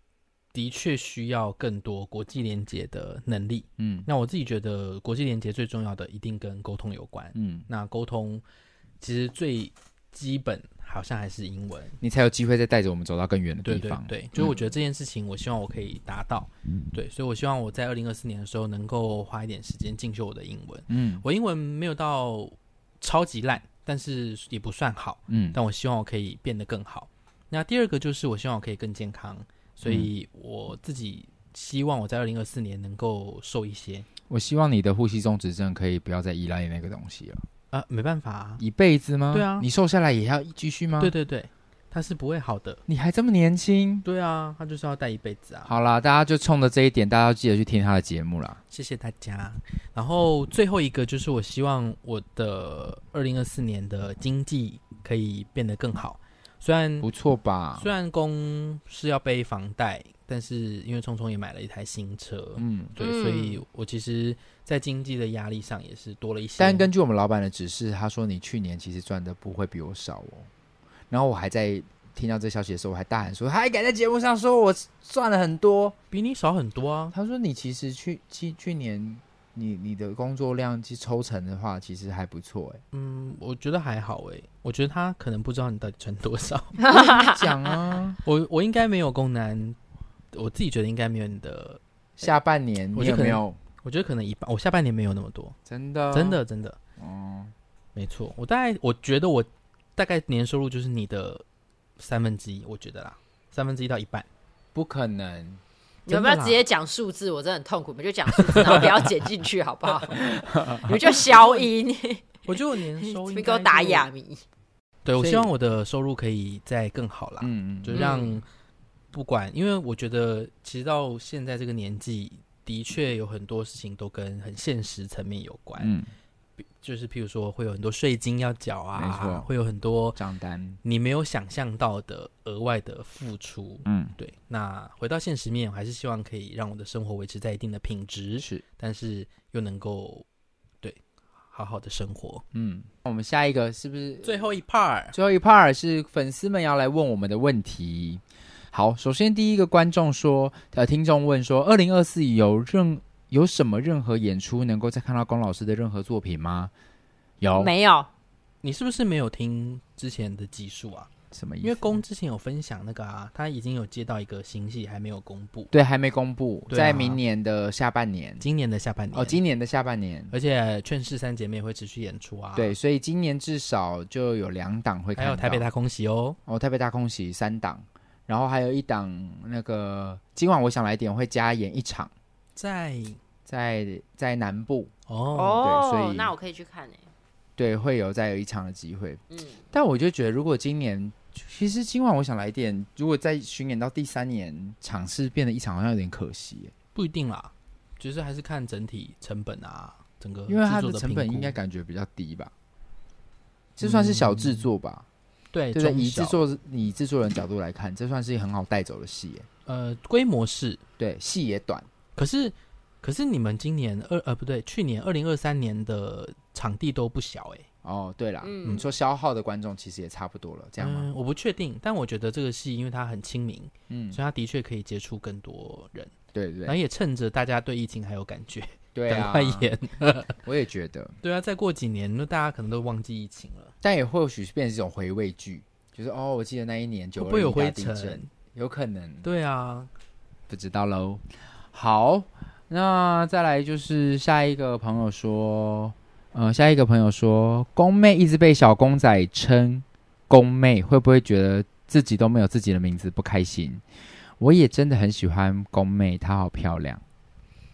的确需要更多国际连接的能力。嗯那我自己觉得，国际连接最重要的一定跟沟通有关。嗯，那沟通其实最基本好像还是英文。你才有机会再带着我们走到更远的对地对方。嗯对，就是我觉得这件事情，我希望我可以达到。对，所以我希望我在二零二四年的时候能够花一点时间进修我的英文。嗯我英文没有到超级烂，但是也不算好。嗯但我希望我可以变得更好。那第二个就是我希望我可以更健康，所以嗯我自己希望我在二零二四年能够瘦一些。我希望你的呼吸中止症可以不要再依赖那个东西了，啊，没办法、啊，一辈子吗？对啊你瘦下来也要继续吗？对对对，它是不会好的。你还这么年轻。对啊，他就是要带一辈子啊。好啦，大家就冲着这一点，大家要记得去听他的节目啦。谢谢大家。然后最后一个就是，我希望我的二零二四年的经济可以变得更好。虽然不啊错吧？虽然公是要背房贷，但是因为聪聪也买了一台新车，嗯，对，嗯所以我其实，在经济的压力上也是多了一些。但根据我们老板的指示，他说你去年其实赚的不会比我少哦。然后我还在听到这消息的时候，我还大喊说，他还敢在节目上说我赚了很多。比你少很多啊。他说你其实去去去年你你的工作量去抽成的话，其实还不错 哎。嗯，我觉得还好诶、我觉得他可能不知道你到底赚多少。 讲啊，我我应该没有功难，我自己觉得应该没有你的。下半年我就你有可能没有我觉得可能一半，我下半年没有那么多，真的真的真的。嗯哦？没错，我大概我觉得我大概年收入就是你的三分之一，我觉得啦，三分之一到一半。不可能，你真们不的要啦直接讲数字，我真的很痛苦。你们就讲数字，然后不要剪进去，好 不好？你们就消音，我觉得我年收 你入们给我打。哑谜。对，我所以希望我的收入可以再更好啦，嗯就嗯，让不管，因为我觉得其实到现在这个年纪，的确有很多事情都跟很现实层面有关，嗯，就是譬如说会有很多税金要缴没错啊，会有很多账单，你没有想象到的额外的付出。嗯，对，那回到现实面，我还是希望可以让我的生活维持在一定的品质，是，但是又能够对好好的生活。嗯，我们下一个是不是最后一 part，最后一 part 是粉丝们要来问我们的问题。好，首先第一个观众说，呃，听众问说，二零二四有任有什么任何演出能够再看到龚老师的任何作品吗？有，没有，你是不是没有听之前的集数啊？什么意思？因为龚之前有分享那个啊，他已经有接到一个新戏，还没有公布，对还没公布，对啊在明年的下半年今年的下半年哦，今年的下半年。而且《劝世三姐妹》会持续演出啊，对，，所以今年至少就有两档会看还到，有台北大空袭哦，哦，台北大空袭三档，然后还有一档那个今晚我想来点会加演一场，在在在南部，哦，哦，对所以那我可以去看诶、对，会有再有一场的机会。嗯，但我就觉得，如果今年，其实今晚我想来点，如果再巡演到第三年，场次变得一场好像有点可惜耶，不一定啦，就是还是看整体成本啊，整个因为它制作成本评估应该感觉比较低吧。这算是小制作吧，对对不对？嗯中以小制作以制作人角度来看，这算是很好带走的戏耶。呃规模是，对，戏也短，可是可是你们今年二呃不对，去年二零二三年的场地都不小哎、哦，对啦，嗯你说消耗的观众其实也差不多了，这样吗？嗯我不确定，但我觉得这个戏因为它很亲民，嗯，所以它的确可以接触更多人，对对然后对也趁着大家对疫情还有感觉，对哎赶啊快，演。 我也觉得，对啊，再过几年，那大家可能都忘记疫情了，但也或许是变成一种回味剧，就是哦，我记得那一年会九不会有二一灰大地震尘，？有可能对啊，不知道喽。好，那再来就是下一个朋友说，呃，下一个朋友说，宫妹一直被小公仔称宫妹，会不会觉得自己都没有自己的名字不开心？我也真的很喜欢宫妹，她好漂亮。